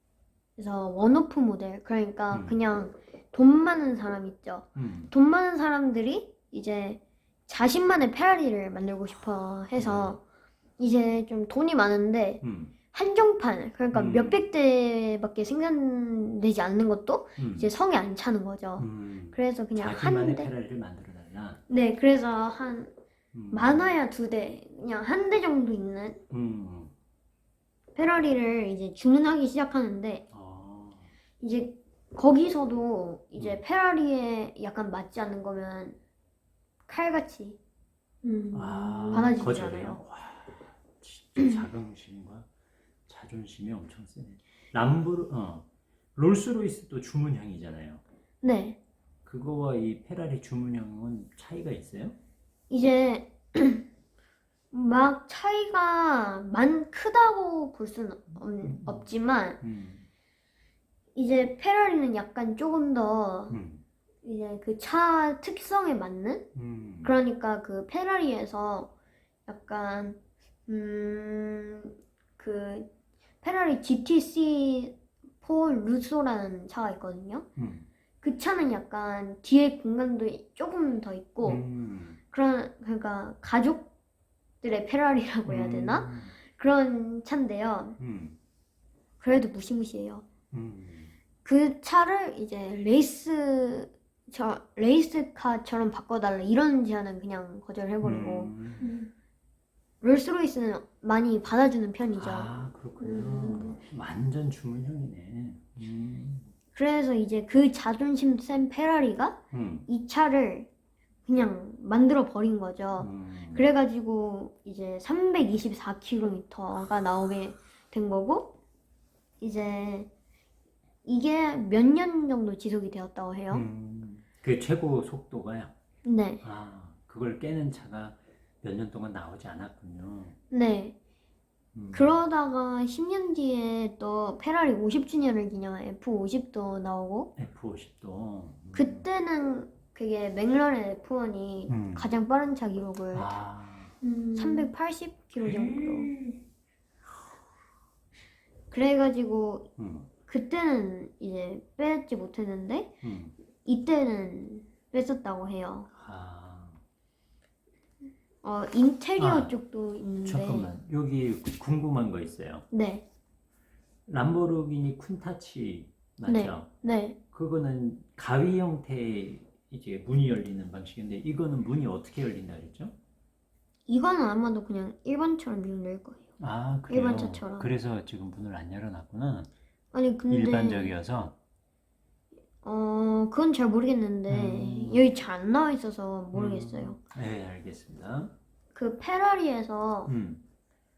원오프 모델, 그러니까 음. 그냥 돈 많은 사람 있죠. 음. 돈 많은 사람들이 이제 자신만의 페라리를 만들고 싶어 해서 이제 좀 돈이 많은데 음. 한정판, 그러니까 음. 몇백 대밖에 생산되지 않는 것도 음. 이제 성에 안 차는 거죠. 음. 그래서 그냥 한 자기만의 대, 페라리를 만들어 달라. 네, 그래서 한 음. 많아야 두 대, 그냥 한 대 정도 있는 음. 페라리를 이제 주문하기 시작하는데 어, 이제 거기서도 이제 페라리에 약간 맞지 않는 거면 칼같이 음. 아, 받아주지 거절해요. 않아요. 와, 진짜 자긍심과 자존심이 엄청 세네. 람보르, 어, 롤스로이스도 주문형이잖아요. 네 그거와 이 페라리 주문형은 차이가 있어요? 이제 막 차이가 만 크다고 볼 수는 없, 없지만 음, 이제 페라리는 약간 조금 더 음, 이제 그 차 특성에 맞는 음. 그러니까 그 페라리에서 약간 음그 페라리 GTC 4 루소라는 차가 있거든요. 음, 그 차는 약간 뒤에 공간도 조금 더 있고 음. 그런 그러니까 가족들의 페라리라고 해야 되나 음, 그런 차인데요. 음, 그래도 무시무시해요. 음. 그 차를 이제 레이스 저 레이스카처럼 바꿔달라 이런 제안은 그냥 거절해버리고 음. 음. 롤스로이스는 많이 받아주는 편이죠. 아 그렇군요. 음. 완전 주문형이네. 음. 그래서 이제 그 자존심 센 페라리가 음. 이 차를 그냥 만들어 버린 거죠. 음. 그래가지고 이제 324km가 나오게 된 거고 이제 이게 몇 년 정도 지속이 되었다고 해요. 음. 그 최고 속도가요. 네, 아 그걸 깨는 차가 몇 년 동안 나오지 않았군요. 네. 음. 그러다가 10년 뒤에 또 페라리 50주년을 기념한 F50도 나오고 F50도. 그때는 그게 맥라렌 F1이 음. 가장 빠른 차 기록을 아. 음. 380km 정도로 그래가지고 음. 그때는 이제 빼지 못했는데 음. 이때는 뺐었다고 해요. 아. 어 인테리어 아, 쪽도 있는데 잠깐만 여기 궁금한 거 있어요. 네, 람보르기니 쿤타치 맞죠? 네. 그거는 가위 형태의 이제 문이 열리는 방식인데 이거는 문이 어떻게 열린다 그랬죠? 이거는 아마도 그냥 일반처럼 열릴 거예요. 아 그래요? 일반 차처럼. 그래서 지금 문을 안 열어놨구나. 아니 근데 일반적이어서. 어 그건 잘 모르겠는데 음. 여기 잘 안 나와 있어서 모르겠어요. 음, 네 알겠습니다. 그 페라리에서 음.